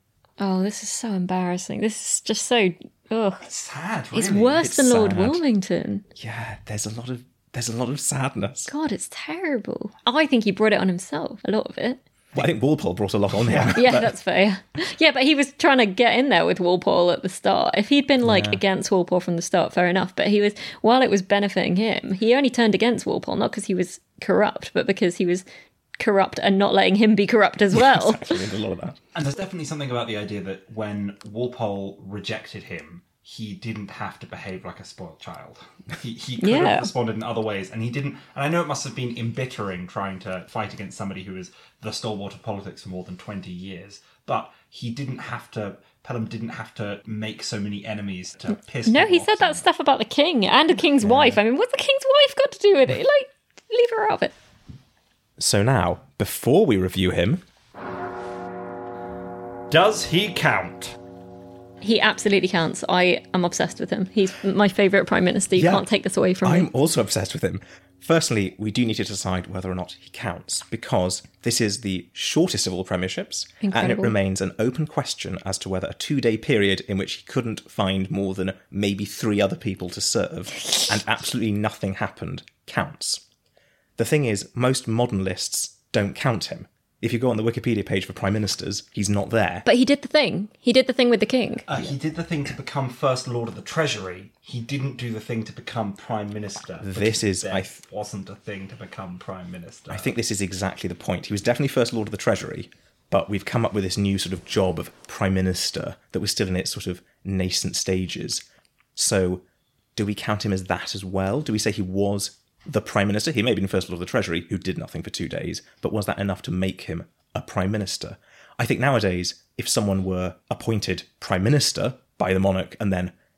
Oh, this is so embarrassing. This is just so. Ugh. sad, really. It's worse it's than Lord sad. Wilmington. Yeah, there's a lot of there's a lot of sadness. God, it's terrible. I think he brought it on himself, a lot of it. Well, I think Walpole brought a lot on him. Yeah, that's fair. Yeah, but he was trying to get in there with Walpole at the start. If he'd been like against Walpole from the start, fair enough. But he was, while it was benefiting him, he only turned against Walpole, not because he was corrupt, but because he was corrupt and not letting him be corrupt as well. Actually, there's a lot of that. And there's definitely something about the idea that when Walpole rejected him, he didn't have to behave like a spoiled child. He, he could Yeah. have responded in other ways, and he didn't. And I know it must have been embittering trying to fight against somebody who is the stalwart of politics for more than 20 years, but he didn't have to. Pelham didn't have to make so many enemies to piss. No, people he off said so that stuff about the king and the king's wife. I mean, what's the king's wife got to do with it? Like, leave her out of it. So now, before we review him, much. Does he count? He absolutely counts. I am obsessed with him. He's my favourite prime minister. You Yeah. can't take this away from I'm me. also obsessed with him. Firstly, we do need to decide whether or not he counts because this is the shortest of all premierships, and it Incredible. remains an open question as to whether a two-day period in which he couldn't find more than maybe three other people to serve, and absolutely nothing happened, counts. The thing is, most modern lists don't count him. If you go on the Wikipedia page for prime ministers, he's not there. But he did the thing. He did the thing with the king. Uh, He did the thing to become First Lord of the Treasury. He didn't do the thing to become Prime Minister. This is, There I th- wasn't a thing to become Prime Minister. I think this is exactly the point. He was definitely First Lord of the Treasury, but we've come up with this new sort of job of Prime Minister that was still in its sort of nascent stages. So, do we count him as that as well? Do we say he was the Prime Minister? He may have been First Lord of the Treasury, who did nothing for two days, but was that enough to make him a Prime Minister? I think nowadays, if someone were appointed Prime Minister by the monarch and then